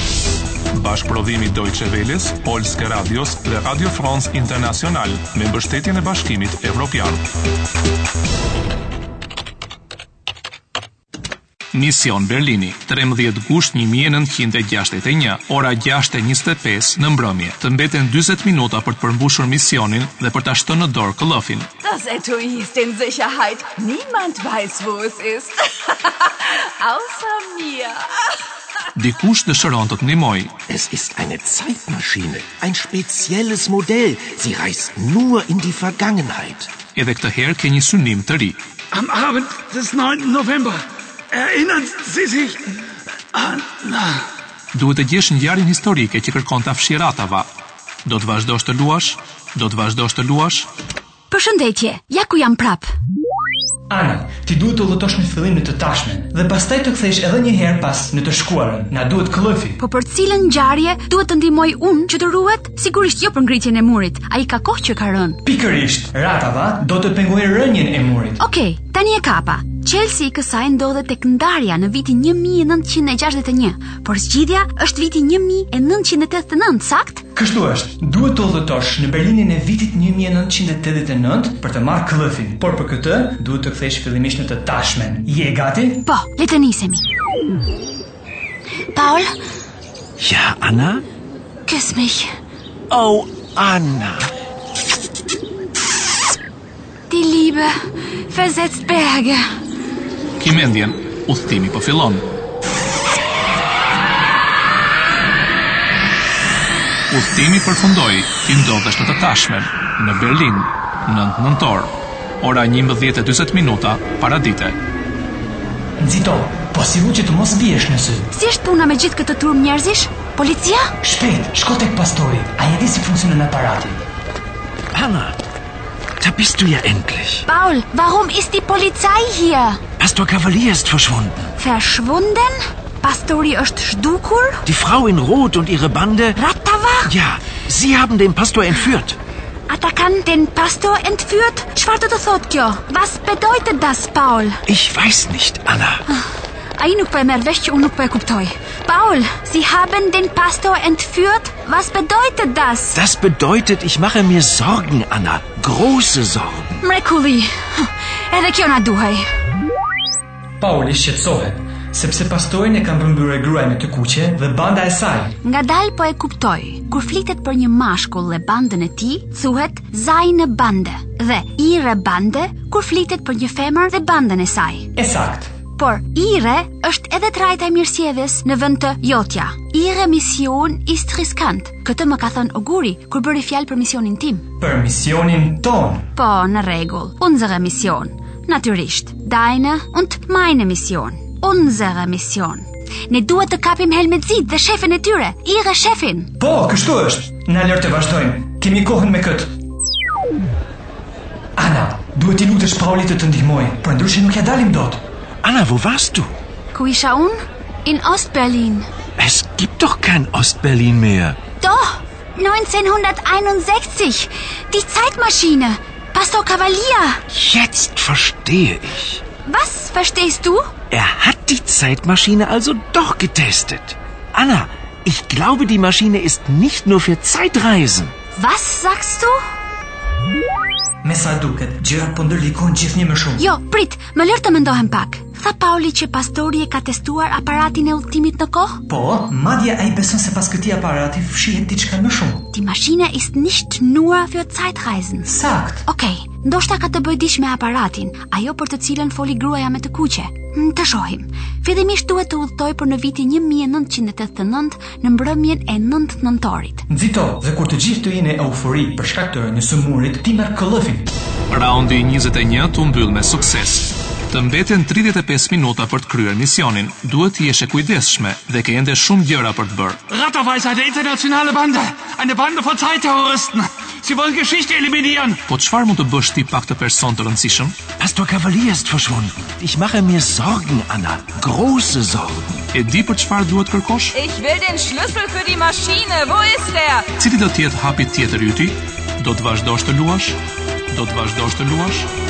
Bashkëprodhimi Deutsche Welles, Polske Radios dhe Radio France International me mbështetjen e Bashkimit Evropian. Mision Berlini, 13 gusht 1961, ora 6:25 në mbrëmje. Të mbeten 40 minuta për të përmbushur misionin dhe për ta shtënë në dorë këllëfin. Das Etui ist in Sicherheit. Niemand weiß, wo es ist. Außer mir. Dikush dëshiron të të ndihmojë. Es ist eine Zeitmaschine, ein spezielles Modell. Sie reist nur in die Vergangenheit. Edhe këtë herë ke një synim të ri. Am Abend des 9. November. Erinnern Sie sich an... Duhet të gjesh ngjarjen historike që kërkon ta fshiratava. Do të vazhdosh të luash? Do të vazhdosh të luash? Përshëndetje, ja ku jam prap. Ana, ti duhet të lëtosh në fillim në të tashmen dhe pastaj të kthesh edhe një herë pas në të shkuarën. Na duhet klëfi. Po për cilën ngjarje duhet të ndihmoj unë që të ruhet? Sigurisht jo për ngritjen e murit. Ai ka kohë që ka rënë. Pikërisht, Ratava do të pengojë rënien e murit. Okej, tani e kapa. Chelsea i kësaj ndodhe tek ndarja në vitin 1961, por zgjidhja është viti 1989, sakt? Kështu është, duhet të udhëtosh në Berlinin e vitit 1989 për të marrë klëfin, por për këtë duhet të kthesh fillimisht në të tashmen. Je gati? Po, le të nisemi. Paul, Ja, Anna? küss mich. Oh, Anna. Die Liebe versetzt Berge. Ki mendjen, udhtimi po fillon. Udhtimi përfundoi, ti ndodhesh në të tashmen, në Berlin, 9 nëntor, ora 11:40 minuta para dite. Nxito, po sigur që të mos biesh në sy. Si është puna me gjithë këtë turm njerëzish? Policia? Shpejt, shko tek pastori. Ai e di si funksionon aparati. Anna, da bist du ja endlich. Paul, warum ist die Polizei hier? Pastor Cavalier ist verschwunden. Verschwunden? Pastori është zhdukur? Die Frau in Rot und ihre Bande. Ratava? Ja, sie haben den Pastor entführt. Ata kanë den Pastor entführt? Çfarë do të thotë kjo? Was bedeutet das, Paul? Ich weiß nicht, Anna. Ai nuk po e merr vesh që unë nuk po e kuptoj. Paul, Sie haben den Pastor entführt? Was bedeutet das? Das bedeutet, ich mache mir Sorgen, Anna. Große Sorgen. Mrekulli. Huh, Edhe kjo na duhej. Pauli shqetësohet, sepse pastorin e kanë përmbyrë gruaja me të kuqe dhe banda e saj. Nga dal po e kuptoj. Kur flitet për një mashkull dhe bandën e tij, thuhet zajnë bande dhe ire bande kur flitet për një femër dhe bandën e saj. E sakt. Por ire është edhe trajta e mirësjelljes në vend të jotja. Ire mision ist riskant. Këtë më ka thënë Oguri kur bëri fjalë për misionin tim. Për misionin ton. Po, në rregull. Unsere Mission. Natyrisht. Deine und meine Mission. Unsere Mission. Ne duhet të kapim Helmezit dhe shefin e tyre. Ihre shefin. Po, kështu është. Na lër të vazhdojmë. Kemi kohën me këtë. Ana, duhet i lutesh Paulit të të ndihmojë, por ndryshe nuk ja dalim dot. Anna, wo warst du? Ku isha unë? In Ost-Berlin. Es gibt doch kein Ostberlin mehr. Doch, 1961. Die Zeitmaschine. Pastor Cavalier. Jetzt verstehe ich. Was verstehst du? Er hat die Zeitmaschine also doch getestet. Anna, ich glaube, die Maschine ist nicht nur für Zeitreisen. Was sagst du? Me sa duket, gjërat po ndërlikojnë gjithnjë më shumë. Jo, prit, më lër të mendohem pak. Tha Pauli që pastori e ka testuar aparatin e udhëtimit në kohë? Po, madje ai beson se pas këtij aparati fshihet diçka më shumë. Die Maschine ist nicht nur für Zeitreisen. Sakt. Okej, ndoshta ka të bëj dish me aparatin, ajo për të cilën foli gruaja me të kuqe. Mm, Të shohim. Fillimisht duhet të udhtoj për në vitin 1989 në mbrëmjen e 9 nëntorit. Nxito, dhe kur të gjithë të jeni eufori për shkak të një sëmurit, ti merr këllëfin. Raundi 21 u mbyll me sukses. Të mbeten 35 minuta për të kryer misionin. Duhet të jesh e kujdesshme dhe ke ende shumë gjëra për të bërë. Ratterweis eine internationale Bande. Eine Bande von Zeitterroristen. Sie wollen Geschichte eliminieren. Po çfarë mund të bësh ti pak të person të rëndësishëm? Pastor Cavalier ist verschwunden. Ich mache mir Sorgen, Anna. Große Sorgen. E di për çfarë duhet kërkosh? Ich will den Schlüssel für die Maschine. Wo ist er? Cili do të jetë hapi tjetër i yty? Do të vazhdosh të luash? Do të vazhdosh të luash?